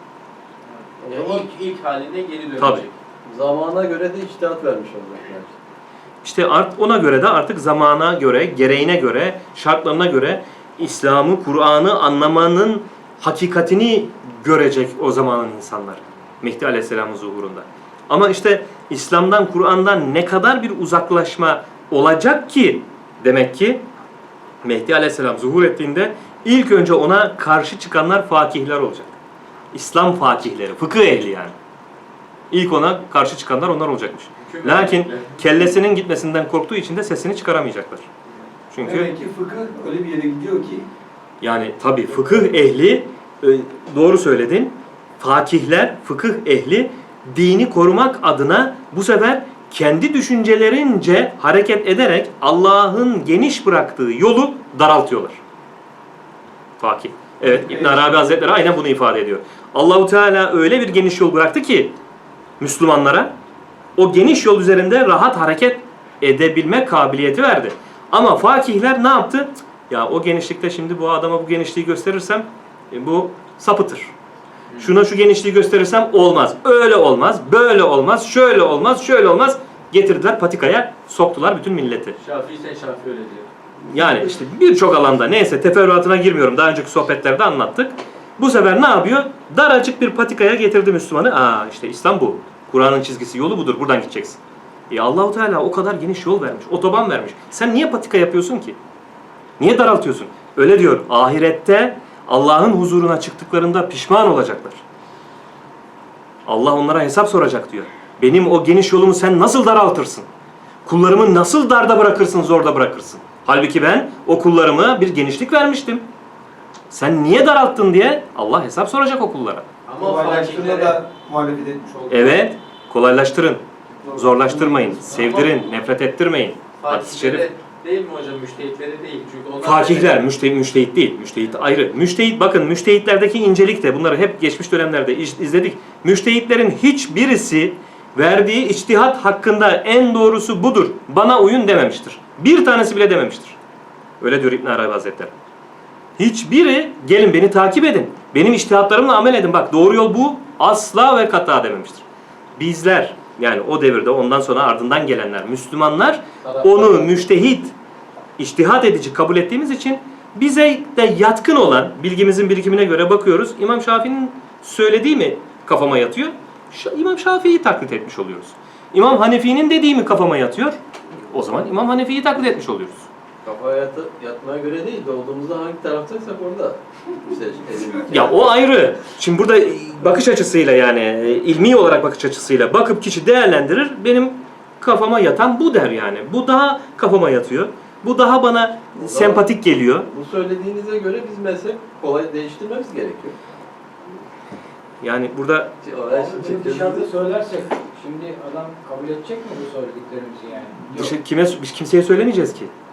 O Yani zaman ilk, ilk haline geri dönecek. Tabii. zamana göre de iştihat vermiş olacaklar. İşte art, ona göre de artık zamana göre, gereğine göre, şartlarına göre İslam'ı, Kur'an'ı anlamanın hakikatini görecek o zamanın insanlar. Mehdi Aleyhisselam'ın zuhurunda. Ama işte İslam'dan, Kur'an'dan ne kadar bir uzaklaşma olacak ki demek ki Mehdi Aleyhisselam zuhur ettiğinde ilk önce ona karşı çıkanlar fakihler olacak. İslam fakihleri, fıkıh ehli yani. İlk ona karşı çıkanlar onlar olacakmış. Lakin kellesinin gitmesinden korktuğu için de sesini çıkaramayacaklar. Çünkü Demek ki fıkıh öyle bir yere gidiyor ki yani tabi fıkıh ehli e, doğru söyledin. Fakihler, fıkıh ehli dini korumak adına bu sefer kendi düşüncelerince hareket ederek Allah'ın geniş bıraktığı yolu daraltıyorlar. Fakih. Evet İbn Arabi Hazretleri aynen bunu ifade ediyor. Allahu Teala öyle bir geniş yol bıraktı ki Müslümanlara o geniş yol üzerinde rahat hareket edebilme kabiliyeti verdi. Ama fakihler ne yaptı? Ya o genişlikte şimdi bu adama bu genişliği gösterirsem e, bu sapıtır. Şuna şu genişliği gösterirsem olmaz. Öyle olmaz, böyle olmaz, şöyle olmaz, şöyle olmaz. Getirdiler patikaya, soktular bütün milleti. Şafii sen Şafii öyle diyor. Yani işte birçok alanda neyse teferruatına girmiyorum. Daha önceki sohbetlerde anlattık. Bu sefer ne yapıyor? Daracık bir patikaya getirdi Müslümanı. Aa işte İslam bu. Kur'an'ın çizgisi yolu budur. Buradan gideceksin. E Allahu Teala o kadar geniş yol vermiş. Otoban vermiş. Sen niye patika yapıyorsun ki? Niye daraltıyorsun? Öyle diyor. Ahirette Allah'ın huzuruna çıktıklarında pişman olacaklar. Allah onlara hesap soracak diyor. Benim o geniş yolumu sen nasıl daraltırsın? Kullarımı nasıl darda bırakırsın, zorda bırakırsın? Halbuki ben o kullarıma bir genişlik vermiştim. Sen niye daralttın diye Allah hesap soracak o kullara. Ama Kolaylaştırma da muhalefet etmiş oldu. Evet, kolaylaştırın, zorlaştırmayın, sevdirin, nefret ettirmeyin. Hadis-i şerif. Değil mi hocam? Müştehitlere değil. Çünkü onlar Fakihler, müştehit, müştehit değil. Müştehit ayrı. Müştehit, bakın müştehitlerdeki incelik de bunları hep geçmiş dönemlerde iz- izledik. Müştehitlerin hiçbirisi verdiği içtihat hakkında en doğrusu budur. Bana uyun dememiştir. Bir tanesi bile dememiştir. Öyle diyor İbn Arabi Hazretleri. Hiçbiri gelin beni takip edin. Benim içtihatlarımla amel edin. Bak doğru yol bu. Asla ve kata dememiştir. Bizler yani o devirde ondan sonra ardından gelenler Müslümanlar onu müştehit, içtihat edici kabul ettiğimiz için bize de yatkın olan bilgimizin birikimine göre bakıyoruz. İmam Şafii'nin söylediği mi kafama yatıyor? İmam Şafii'yi taklit etmiş oluyoruz. İmam Hanefi'nin dediği mi kafama yatıyor? O zaman İmam Hanefi'yi taklit etmiş oluyoruz. Kafaya yatı, yatmaya göre değil, doğduğumuzda hangi taraftaysak orada. İşte elimiz. Ya o ayrı. Şimdi burada bakış açısıyla yani ilmi olarak bakış açısıyla bakıp kişi değerlendirir. Benim kafama yatan bu der yani. Bu daha kafama yatıyor. Bu daha bana sempatik geliyor. Bu söylediğinize göre biz mezhep kolay değiştirmemiz gerekiyor. Yani burada şimdi bunu dışarıda söylersek şimdi adam kabul edecek mi bu söylediklerimizi yani? dışı- kime biz kimseye söylemeyeceğiz ki.